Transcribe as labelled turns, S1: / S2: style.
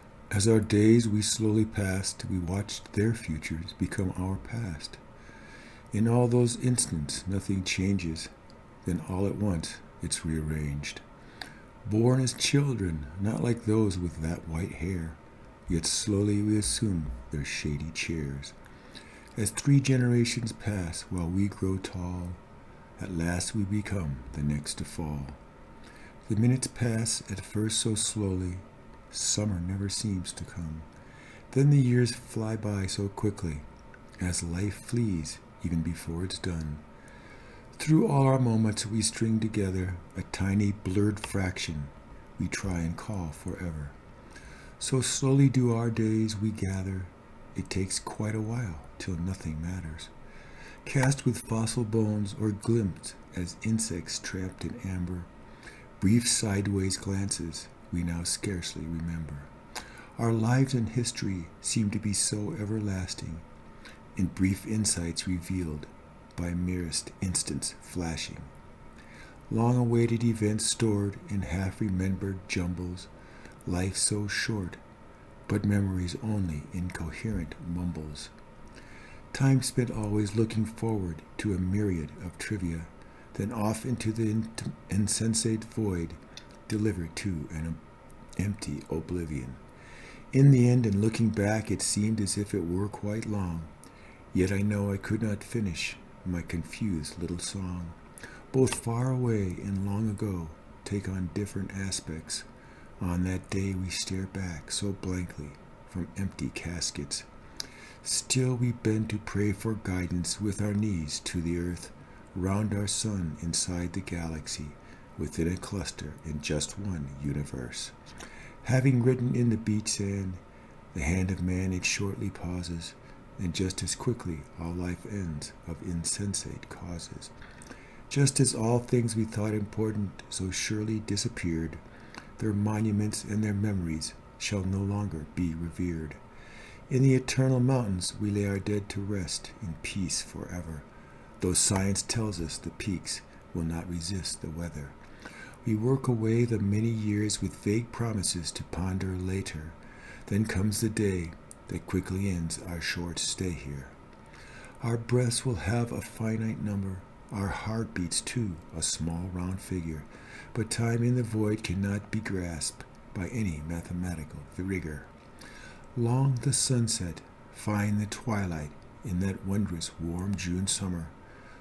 S1: As our days we slowly passed, we watched their futures become our past. In all those instants, nothing changes, then all at once it's rearranged. Born as children, not like those with that white hair, yet slowly we assume their shady chairs. As three generations pass while we grow tall, at last we become the next to fall. The minutes pass at first so slowly, summer never seems to come. Then the years fly by so quickly, as life flees even before it's done. Through all our moments, we string together a tiny blurred fraction we try and call forever. So slowly do our days we gather. It takes quite a while till nothing matters. Cast with fossil bones or glimpsed as insects trapped in amber, brief sideways glances we now scarcely remember. Our lives and history seem to be so everlasting, in brief insights revealed by merest instants flashing. Long awaited events stored in half remembered jumbles, life so short, but memories only incoherent mumbles. Time spent always looking forward to a myriad of trivia then off into the insensate void, delivered to an empty oblivion. In the end, and looking back, it seemed as if it were quite long, yet I know I could not finish my confused little song. Both far away and long ago take on different aspects. On that day we stare back so blankly from empty caskets. Still we bend to pray for guidance with our knees to the earth round our sun inside the galaxy within a cluster in just one universe. Having written in the beach sand, the hand of man it shortly pauses, and just as quickly all life ends of insensate causes. Just as all things we thought important so surely disappeared, their monuments and their memories shall no longer be revered. In the eternal mountains we lay our dead to rest in peace forever though science tells us the peaks will not resist the weather. We work away the many years with vague promises to ponder later. Then comes the day that quickly ends our short stay here. Our breaths will have a finite number, our heartbeats too, a small round figure, but time in the void cannot be grasped by any mathematical rigor. Long the sunset, fine the twilight in that wondrous warm June summer